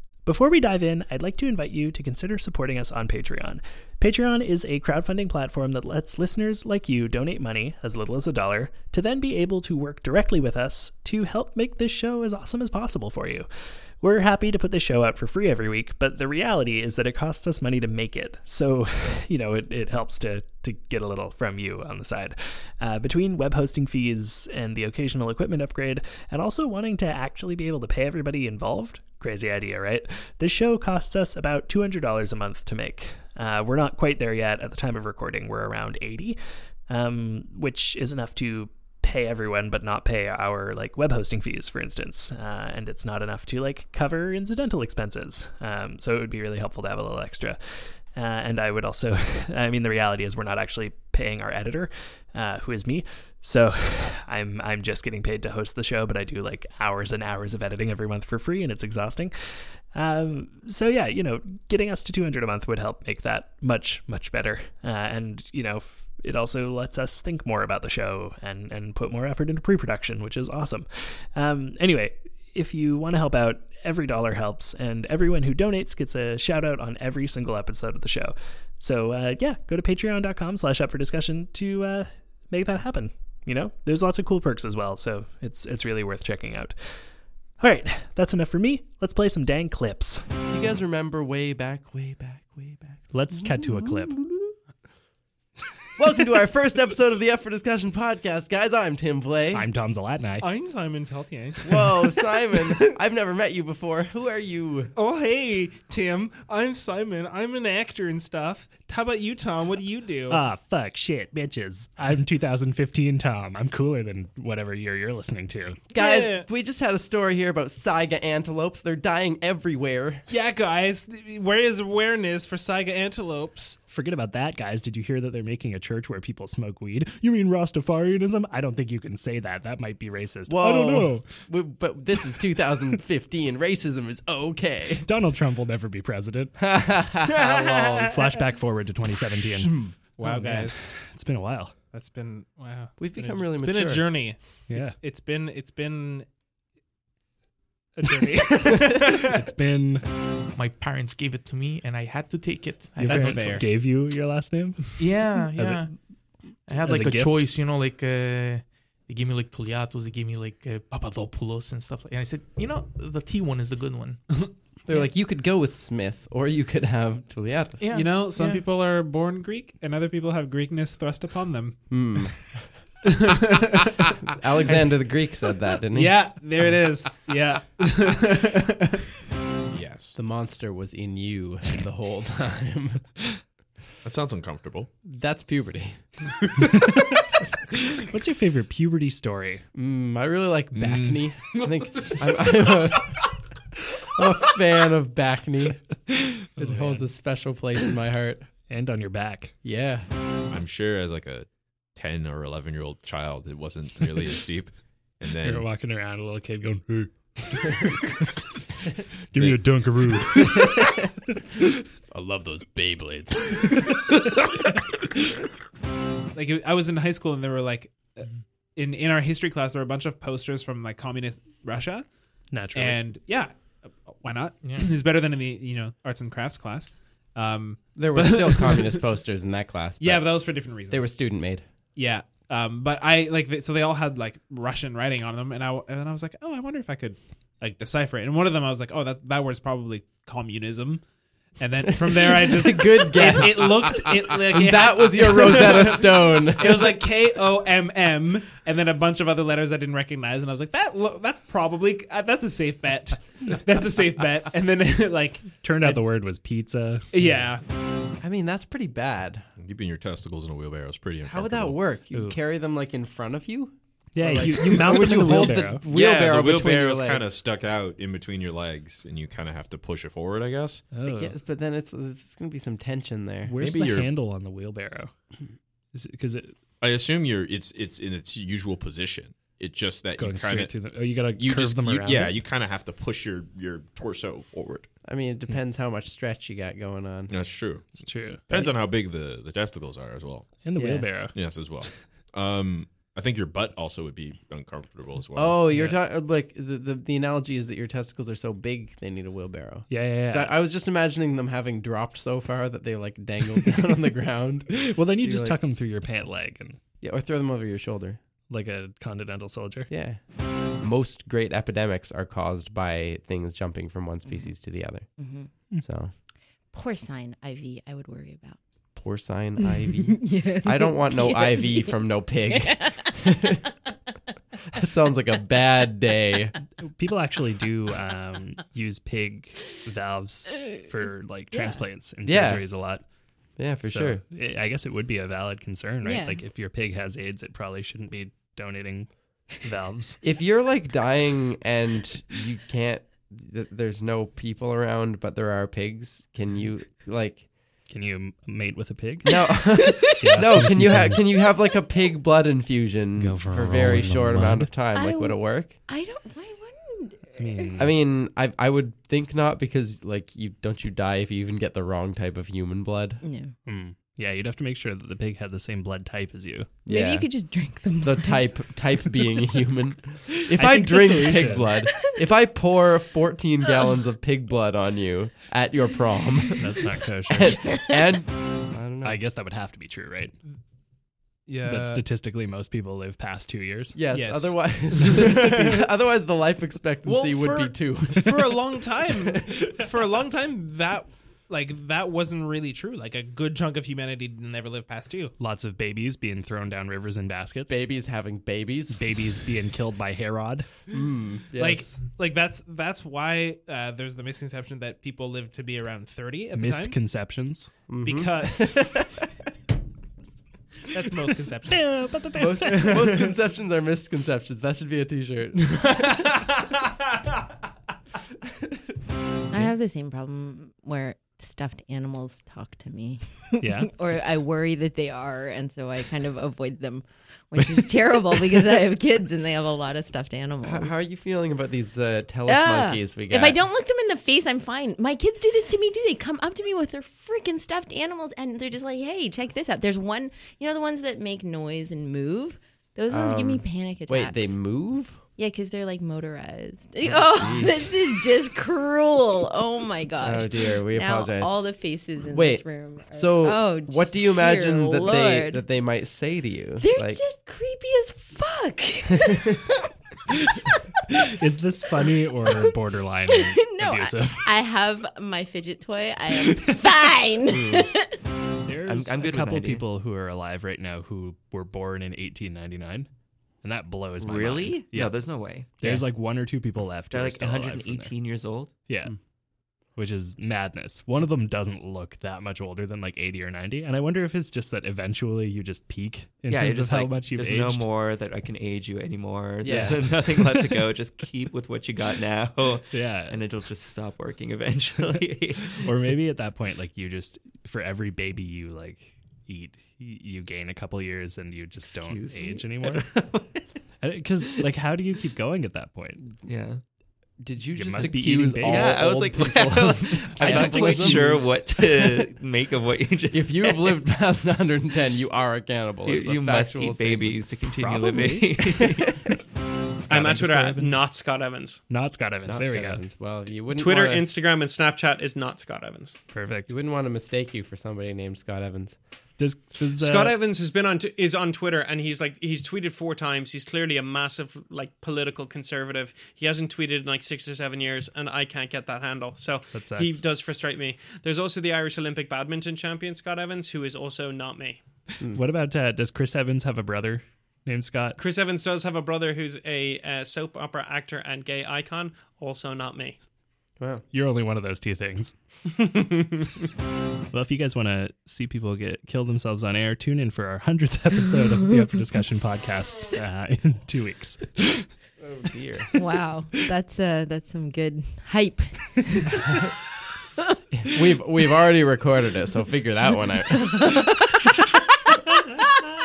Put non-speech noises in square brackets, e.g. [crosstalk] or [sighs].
Before we dive in, I'd like to invite you to consider supporting us on Patreon. Patreon is a crowdfunding platform that lets listeners like you donate money, as little as a dollar, to then be able to work directly with us to help make this show as awesome as possible for you. We're happy to put the show out for free every week, but the reality is that it costs us money to make it. So, [laughs] you know, it, it helps to, to get a little from you on the side. Uh, between web hosting fees and the occasional equipment upgrade, and also wanting to actually be able to pay everybody involved, crazy idea, right? This show costs us about $200 a month to make. Uh, we're not quite there yet. At the time of recording, we're around 80, um, which is enough to pay everyone but not pay our like web hosting fees for instance. Uh, and it's not enough to like cover incidental expenses. Um, so it would be really helpful to have a little extra. Uh, and i would also [laughs] i mean the reality is we're not actually paying our editor uh, who is me. So [sighs] i'm i'm just getting paid to host the show but i do like hours and hours of editing every month for free and it's exhausting. Um, so yeah you know getting us to 200 a month would help make that much much better. Uh, and you know it also lets us think more about the show and, and put more effort into pre production, which is awesome. Um, anyway, if you want to help out, every dollar helps, and everyone who donates gets a shout out on every single episode of the show. So uh, yeah, go to patreon.com slash up for discussion to uh, make that happen. You know, there's lots of cool perks as well, so it's it's really worth checking out. All right, that's enough for me. Let's play some dang clips. You guys remember way back, way back, way back? Let's cut to a clip. Welcome to our first episode of the Up for Discussion podcast, guys. I'm Tim Blay. I'm Tom Zalatni. I'm Simon Peltier. Whoa, [laughs] Simon! I've never met you before. Who are you? Oh, hey, Tim. I'm Simon. I'm an actor and stuff. How about you, Tom? What do you do? Ah, fuck, shit, bitches. I'm 2015 Tom. I'm cooler than whatever year you're listening to. Guys, Yeah. we just had a story here about Saiga antelopes. They're dying everywhere. yeah, guys. Where is awareness for Saiga antelopes? Forget about that, guys. Did you hear that they're making a church where people smoke weed? You mean Rastafarianism? I don't think you can say that. That might be racist. Whoa. I don't know. We- but this is 2015. Racism is okay. [laughs] Donald Trump will never be president. [laughs] Flashback forward to 2017. Wow, oh, guys. it's been a while. That's been wow. We've It's been become a, really It's mature. been a journey. Yeah. It's, it's been it's been a journey. [laughs] It's been. my parents gave it to me and I had to take it. I Your That's had to- parents fair. Gave you your last name? Yeah, yeah. I had as like a a, gift? choice, you know, like uh, they gave me like Toliatos, they gave me like uh, Papadopoulos and stuff like. And I said, you know, the T one is the good one. [laughs] They're like, you could go with Smith, or you could have Tuliatis. Yeah. You know, some Yeah. people are born Greek, and other people have Greekness thrust upon them. Hmm. [laughs] [laughs] Alexander the Greek said that, didn't he? Yeah, there it is. Yeah. [laughs] Yes. The monster was in you the whole time. That sounds uncomfortable. That's puberty. [laughs] What's your favorite puberty story? Mm, I really like Backney. I think I'm, I'm, a, I'm a fan of Backney. It holds a special place in my heart. And on your back. Yeah. I'm I'm sure as like a 10 or 11 year old child, it wasn't nearly as deep. And [laughs] then You're then walking around, a little kid going, hey. [laughs] Give me a Dunkaroo. [laughs] I love those Beyblades. like I was in high school and there were like uh, in in our history class there were a bunch of posters from like communist Russia Naturally. and yeah why not Yeah. it's better than in the you know arts and crafts class um There were still communist posters in that class. yeah but but that was for different reasons they were student made. Yeah um but I like so they all had like Russian writing on them and I and I was like oh I wonder if I could like decipher it and one of them I was like oh that that word's probably communism and then from there I just [laughs] Good [laughs] guess. it, it looked it like it that had- was your [laughs] Rosetta Stone. it was like K O M M, and then a bunch of other letters I didn't recognize, and I was like, "That lo- that's probably uh, that's a safe bet. That's a safe bet." And then it like, Turned out the word was pizza. yeah, I mean, that's pretty bad. keeping your testicles in a wheelbarrow is pretty How would that work? You Ooh. carry them like in front of you? Yeah, like- you, you [laughs] mount Or them in you the wheelbarrow. the wheelbarrow yeah, the between your wheelbarrow's kind of stuck out in between your legs, and you kind of have to push it forward, I guess. I Oh. guess, but then it's it's gonna be some tension there. Where's Maybe the you're- handle on the wheelbarrow? Because it I assume you're it's it's in its usual position. It's just that going you kind straight of through the. Oh, you gotta you curve just them you- around. yeah you kind of have to push your your torso forward. I mean, it depends how much stretch you got going on. That's true. it's true. Depends on how big the the testicles are as well. and the Yeah. wheelbarrow. Yes, as well. Um, I think your butt also would be uncomfortable as well. Oh, you're Yeah. talking like the, the the analogy is that your testicles are so big they need a wheelbarrow. Yeah, yeah, 'Cause yeah. I, I was just imagining them having dropped so far that they like dangled [laughs] down on the ground. well, then you you're just like- tuck them through your pant leg and Yeah, or throw them over your shoulder. Like a continental soldier. Yeah. Most great epidemics are caused by things jumping from one species to the other. hmm So, Porcine IV, I would worry about. porcine [laughs] ivy. yeah. I don't want no [laughs] IV from no pig. [laughs] that sounds like a bad day. People actually do um, use pig valves for like transplants and Yeah. surgeries a lot. Yeah, for So, sure. I I guess it would be a valid concern, right? Yeah. Like if your pig has AIDS, it probably shouldn't be donating valves. [laughs] If you're like dying and you can't, th- there's no people around, but there are pigs. Can you like? Can you mate with a pig? No, [laughs] Yeah, [laughs] no. Can you have? Can you have like a pig blood infusion Go for a for a roll very in the short mud? amount of time? Like, I would it work? I don't. Why wouldn't? I mean, I mean, I I would think not because like you don't you die if you even get the wrong type of human blood. No. hmm. Yeah, you'd have to make sure that the pig had the same blood type as you. Maybe you could just drink them. the [laughs] type type being human. [laughs] If I I, think the drink solution- pig blood, if I pour 14 gallons of pig blood on you at your prom, [laughs] That's not kosher. and, and I don't know. I guess that would have to be true, right? yeah. that statistically most people live past two years. yes, Yes. Otherwise, otherwise the life expectancy Well, would be two. for a long time, for a long time that like that wasn't really true. Like a good chunk of humanity never lived past two. Lots of babies being thrown down rivers in baskets. Babies having babies. Babies being killed by Herod. [laughs] Yes. Like like that's that's why uh, there's the misconception that people live to be around thirty at the time Misconceptions. Mhm. because [laughs] [laughs] that's most conceptions. most, most conceptions are misconceptions. That should be a T-shirt. I have the same problem where stuffed animals talk to me. Yeah. [laughs] or I worry that they are, and so I kind of avoid them, which is [laughs] terrible because I have kids and they have a lot of stuffed animals. How, how are you feeling about these uh, Tellus Ah, monkeys we got? If I don't look them in the face, I'm fine. My kids do this to me too. They come up to me with their freaking stuffed animals and they're just like, hey, check this out. There's one, you know, the ones that make noise and move? Those ones give me Um, panic attacks. wait, they move? Yeah, because they're like motorized. Oh, [laughs] oh this is just cruel. Oh my oh, gosh. Oh dear, we now apologize. all the faces in Wait, this room. Are, So, oh, what do you imagine dear that they that they might say to you? They're like, just creepy as fuck. [laughs] Is this funny or [laughs] borderline no, abusive? I have my fidget toy. I am hmm. fine. There's I'm a good with couple an people who are alive right now who were born in 1899, and that blows my really? mind. Yeah, No, there's no way. there's Yeah. like one or two people left. who They're are like still alive from there. 118 years old. Yeah. Hmm. Which is madness. One of them doesn't look that much older than like 80 or 90. And I wonder if it's just that eventually you just peak in yeah, terms you're just of how like, much you've there's aged. no more that I can age you anymore. Yeah. There's [laughs] nothing left to go. Just keep with what you got now, [laughs] Yeah. and it'll just stop working eventually. [laughs] or maybe at that point, like you just, for every baby you like, eat, you gain a couple years and you just Excuse don't me? age anymore? [laughs] Because like, how do you keep going at that point? Yeah. Did you, You just must be eating accuse babies. all yeah, I was old like, people [laughs] of I'm not quite cannibalism? sure what to make of what you just If you said. have lived past [laughs] 110, you are a cannibal. you, It's a you must factual eat statement. babies to continue Probably. living. I'm on Evans, Twitter Scott at Evans. not Scott Evans. Not Scott Evans. Not there we Scott go. Evans. Well, you wouldn't Twitter, wanna, Instagram, and Snapchat is not Scott Evans. Perfect. you wouldn't want to mistake you for somebody named Scott Evans. Does, does uh, Scott Evans has been on t- is on Twitter and he's like he's tweeted four times. He's clearly a massive like political conservative. He hasn't tweeted in like six or seven years, and I can't get that handle. So he does frustrate me. There's also the Irish Olympic badminton champion Scott Evans, who is also not me. [laughs] What about uh, does Chris Evans have a brother named Scott? Chris Evans does have a brother who's a uh, soap opera actor and gay icon, also not me. Wow. You're only one of those two things. [laughs] well, if you guys want to see people get kill themselves on air, tune in for our hundredth episode of the Up for Discussion podcast [laughs] uh, in two weeks. Oh dear. Wow, that's uh, that's some good hype. [laughs] we've we've already recorded it, so figure that one out.